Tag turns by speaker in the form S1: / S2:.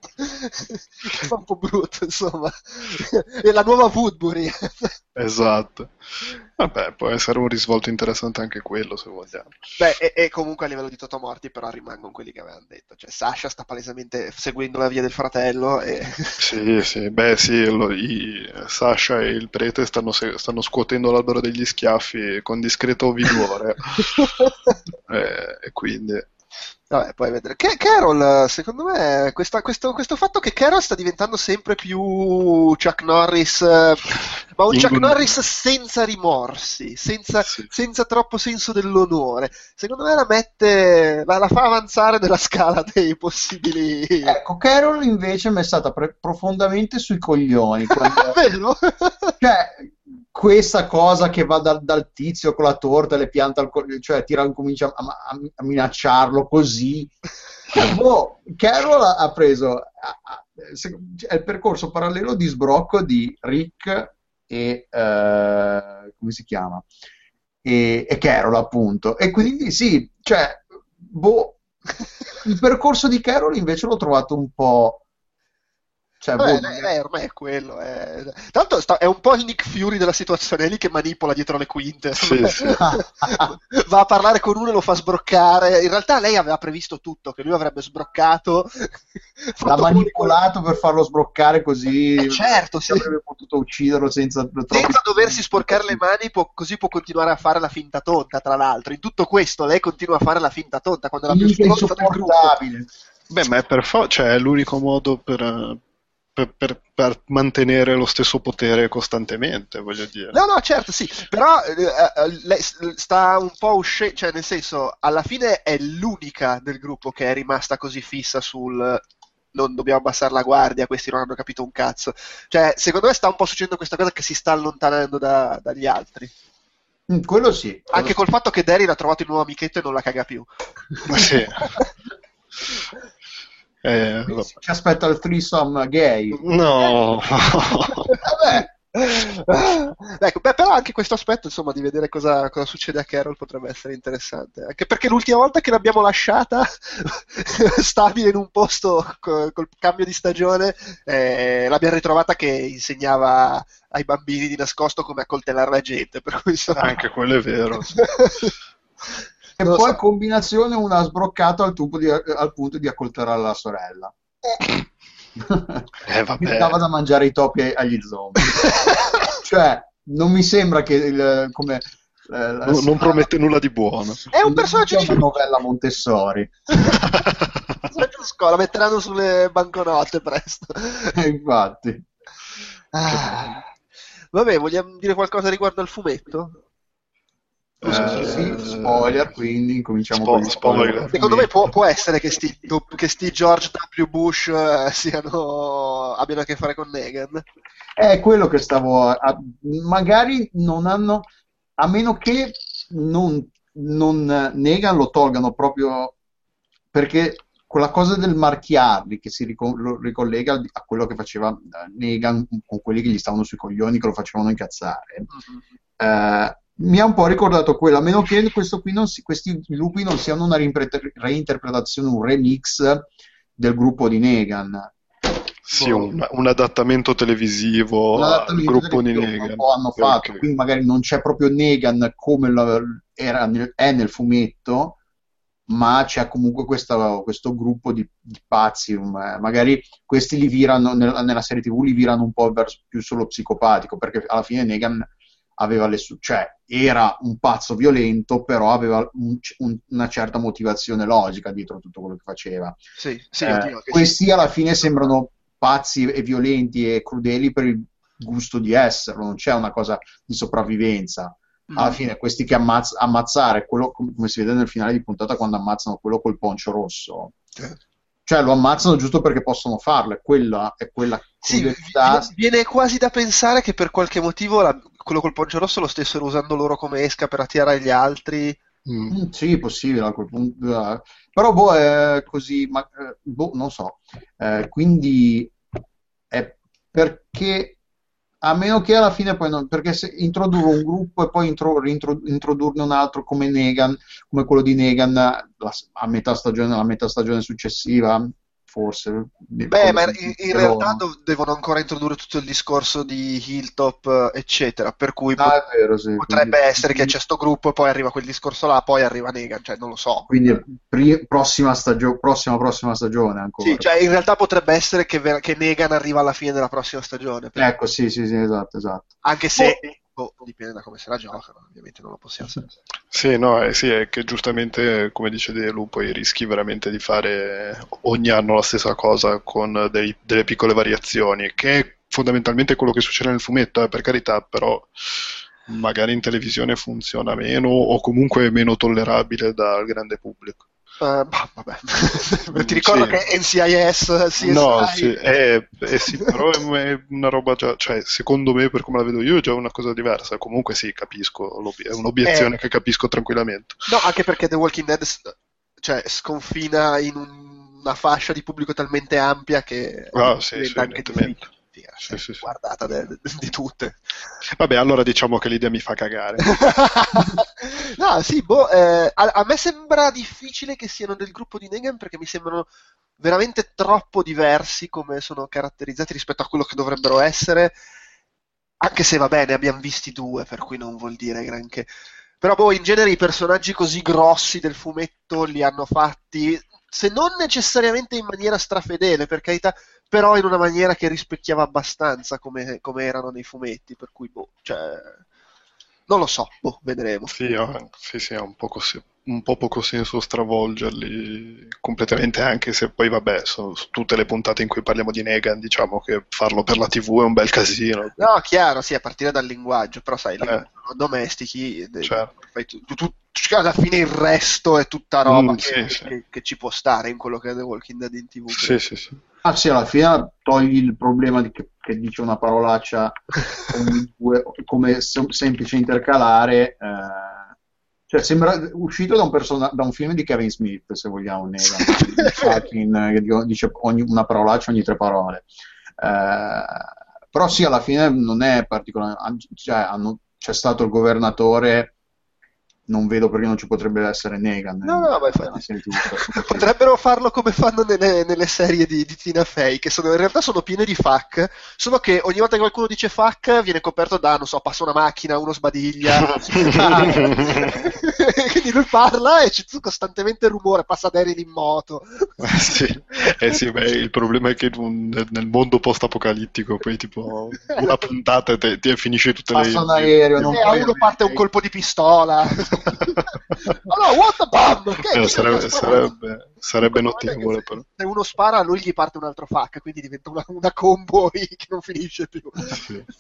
S1: Fa un po' brutto, insomma. È la nuova Woodbury.
S2: Esatto. Vabbè, può essere un risvolto interessante anche quello, se vogliamo.
S1: Beh, e, e comunque a livello di Totomorti però rimangono quelli che avevano detto. Cioè Sasha sta palesemente seguendo la via del fratello e...
S2: Sì, sì, beh sì, lo- i- Sasha e il prete stanno, stanno scuotendo l'albero degli schiaffi con discreto vigore, eh, e quindi...
S1: Vabbè, poi vedere. Che Carol, secondo me, questa- questo, questo fatto che Carol sta diventando sempre più Chuck Norris, ma un Chuck Norris senza rimorsi, senza,
S2: Sì.
S1: senza troppo senso dell'onore, secondo me la mette, la, la fa avanzare nella scala dei possibili...
S3: Ecco, Carol invece mi è stata pre- profondamente sui coglioni. quando-
S1: Vero?
S3: cioè, questa cosa che va dal, dal tizio con la torta e le pianta al cioè tira, comincia a, a- a minacciarlo così. Boh, Carol ha, preso se- è il percorso parallelo di sbrocco di Rick e eh, come si chiama? E, e Carol, appunto. E quindi sì, cioè, boh, il percorso di Carol invece l'ho trovato un po'. Cioè,
S1: Vabbè,
S3: boh,
S1: eh, ormai è quello. È... Tanto sta- è un po' il Nick Fury della situazione, è lì che manipola dietro le quinte.
S2: Sì, sì.
S1: Va a parlare con uno e lo fa sbroccare. In realtà lei aveva previsto tutto, che lui avrebbe sbroccato.
S3: l'ha manipolato per farlo sbroccare così
S1: Eh, certo, sì.
S3: avrebbe potuto ucciderlo senza,
S1: Senza doversi sporcare le mani, può- così può continuare a fare la finta tonta, tra l'altro. In tutto questo lei continua a fare la finta tonta quando la più
S3: insopportabile
S2: Beh, ma è per for- cioè, è l'unico modo per, eh, per- per- per mantenere lo stesso potere costantemente, voglio dire.
S1: No, no, certo, sì, però eh, eh, s- sta un po' uscendo, cioè nel senso, alla fine è l'unica del gruppo che è rimasta così fissa sul non dobbiamo abbassare la guardia, questi non hanno capito un cazzo. Cioè, secondo me sta un po' succedendo questa cosa che si sta allontanando da- dagli altri.
S3: Mm, quello sì quello
S1: Anche
S3: sì.
S1: col fatto che Daryl ha trovato il nuovo amichetto e non la caga più.
S2: Ma sì. Eh,
S3: ci aspetta il threesome gay
S2: no.
S3: vabbè
S1: ecco, beh, però anche questo aspetto, insomma, di vedere cosa, cosa succede a Carol potrebbe essere interessante. Anche perché l'ultima volta che l'abbiamo lasciata stabile in un posto co- col cambio di stagione, eh, l'abbiamo ritrovata che insegnava ai bambini di nascosto come accoltellare la gente. Per cui, insomma...
S2: Anche quello è vero.
S3: e poi
S1: so.
S3: combinazione una sbroccata al, tubo di- al punto di accoltellare la sorella
S2: Eh, vabbè.
S3: mi dava da mangiare i topi agli zombie cioè non mi sembra che il, come eh, la-
S2: No- non promette nulla di buono.
S1: È un personaggio di
S3: novella Montessori
S1: scuola, metteranno sulle banconote presto.
S3: infatti
S1: Ah. Vabbè, vogliamo dire qualcosa riguardo al fumetto?
S2: Eh,
S3: sì, spoiler quindi cominciamo
S2: Spo-
S3: con gli spoiler,
S2: spoiler.
S1: Secondo me può, può essere che sti, che sti George W. Bush eh, siano, abbiano a che fare con Negan.
S3: È quello che stavo. a- magari non hanno. A meno che non, non Negan lo tolgano proprio perché quella cosa del marchiarli che si rico- ricollega a quello che faceva eh, Negan con quelli che gli stavano sui coglioni, che lo facevano incazzare. Eh, mi ha un po' ricordato quello, a meno che questo qui non si- questi lupi non siano una reinterpretazione, un remix del gruppo di Negan.
S2: Sì, un, un adattamento televisivo
S3: un
S2: al gruppo di Negan.
S3: hanno fatto, quindi magari non c'è proprio Negan come la- era nel- è nel fumetto, ma c'è comunque questa- questo gruppo di, di pazzi, ma- magari questi li virano, nel- nella serie TV li virano un po' verso più sullo psicopatico, perché alla fine Negan aveva le su- cioè era un pazzo violento, però aveva un- un- una certa motivazione logica dietro tutto quello che faceva.
S1: Sì, sì,
S3: Eh, questi alla fine sembrano pazzi e violenti e crudeli per il gusto di esserlo, non c'è una cosa di sopravvivenza.
S1: sì.
S3: Alla
S1: Mm.
S3: fine, questi che ammazz- ammazzare quello, com- come si vede nel finale di puntata, quando ammazzano quello col poncio rosso,
S1: Eh.
S3: cioè lo ammazzano giusto perché possono farlo, e quella è quella
S1: Sì, viene quasi da pensare che per qualche motivo la- quello col poncio rosso lo stessero usando loro come esca per attirare gli altri.
S2: Mm.
S3: Sì, possibile a quel punto. eh. Però, boh, è così, ma, eh, boh, non so. Eh, quindi è perché, a meno che alla fine poi non, perché se introdurre un gruppo e poi intro- reintro- introdurne un altro come Negan, come quello di Negan la- a metà stagione, la metà stagione successiva, forse.
S1: Beh, ma in, in realtà dov- devono ancora introdurre tutto il discorso di Hilltop, eh, eccetera, per cui
S3: Ah,
S1: pot-
S3: vero, sì.
S1: potrebbe
S3: Quindi-
S1: essere che c'è sto gruppo e poi arriva quel discorso là, poi arriva Negan, cioè non lo so.
S3: Quindi pri- prossima stagione, prossima, prossima stagione ancora.
S1: Sì, cioè in realtà potrebbe essere che, ver- che Negan arriva alla fine della prossima stagione,
S3: Ecco, sì, sì, sì, esatto, esatto.
S1: anche se boh, dipende da come se la giocano, ovviamente non lo possiamo sapere.
S2: Sì, no, eh, sì, è che giustamente, come dice Delu, poi rischi veramente di fare ogni anno la stessa cosa con dei- delle piccole variazioni, che è fondamentalmente quello che succede nel fumetto, eh, per carità, però magari in televisione funziona meno o comunque è meno tollerabile dal grande pubblico.
S1: Eh, bah, vabbè. Ti ricordo
S2: Sì.
S1: che NCIS, CSI,
S2: No, sì, eh, eh sì, però è è una roba già, cioè, secondo me, per come la vedo io, è già una cosa diversa. Comunque sì, capisco, è un'obiezione
S1: Eh.
S2: che capisco tranquillamente.
S1: No, anche perché The Walking Dead cioè, sconfina in un- una fascia di pubblico talmente ampia che
S2: Ah, sì, sì, evidentemente.
S1: Difficile.
S2: Sì, sì, sì.
S1: Guardata de- de- di tutte.
S2: Vabbè, allora diciamo che l'idea mi fa cagare.
S1: no, sì, boh, eh, a, a me sembra difficile che siano del gruppo di Negan perché mi sembrano veramente troppo diversi come sono caratterizzati rispetto a quello che dovrebbero essere. Anche se va bene, abbiamo visti due, per cui non vuol dire granché. Però, boh, in genere i personaggi così grossi del fumetto li hanno fatti, se non necessariamente in maniera strafedele, per carità, però in una maniera che rispecchiava abbastanza come, come erano nei fumetti, per cui, boh, cioè... Non lo so, boh, vedremo.
S2: Sì, sì, sì, ha un po', così- un po' poco senso stravolgerli completamente, anche se poi, vabbè, su, su tutte le puntate in cui parliamo di Negan, diciamo che farlo per la TV è un bel casino.
S1: No, chiaro, sì, a partire dal linguaggio, però sai,
S2: Eh.
S1: domestichi,
S2: Certo.
S1: fai tu- tu- tu- cioè, alla fine il resto è tutta roba
S2: Mm,
S1: che,
S2: sì, sì.
S1: che- che ci può stare in quello che è The Walking Dead in TV.
S2: Sì, sì, sì.
S3: Ah sì, alla fine togli il problema di che, che dice una parolaccia due, come sem- semplice intercalare. eh, cioè, sembra uscito da un, persona- da un film di Kevin Smith, se vogliamo, Negan, fucking, dice ogni- una parolaccia ogni tre parole. Eh, però sì, alla fine non è particolare. Cioè, hanno- c'è stato il governatore, non vedo perché non ci potrebbe essere Negan.
S1: No, no, ma infatti-. Potrebbero farlo come fanno nelle, nelle serie di, di Tina Fey, che sono, in realtà sono piene di fuck, solo che ogni volta che qualcuno dice fuck viene coperto da, non so, passa una macchina, uno sbadiglia. Quindi lui parla e c'è costantemente il rumore, passa Daryl in moto.
S2: Eh sì, eh sì, beh, il problema è che un- nel mondo post-apocalittico poi tipo una puntata e ti finisce tutte le...
S3: Passa un aereo, non
S1: E a
S3: puoi
S1: uno parte un colpo di pistola. allora, what the bomb? Che-
S2: Eh, sarebbe, sarebbe, sarebbe notevole però.
S1: Se uno spara, a lui gli parte un altro fuck, quindi diventa una, una combo che non finisce più.
S2: Sì.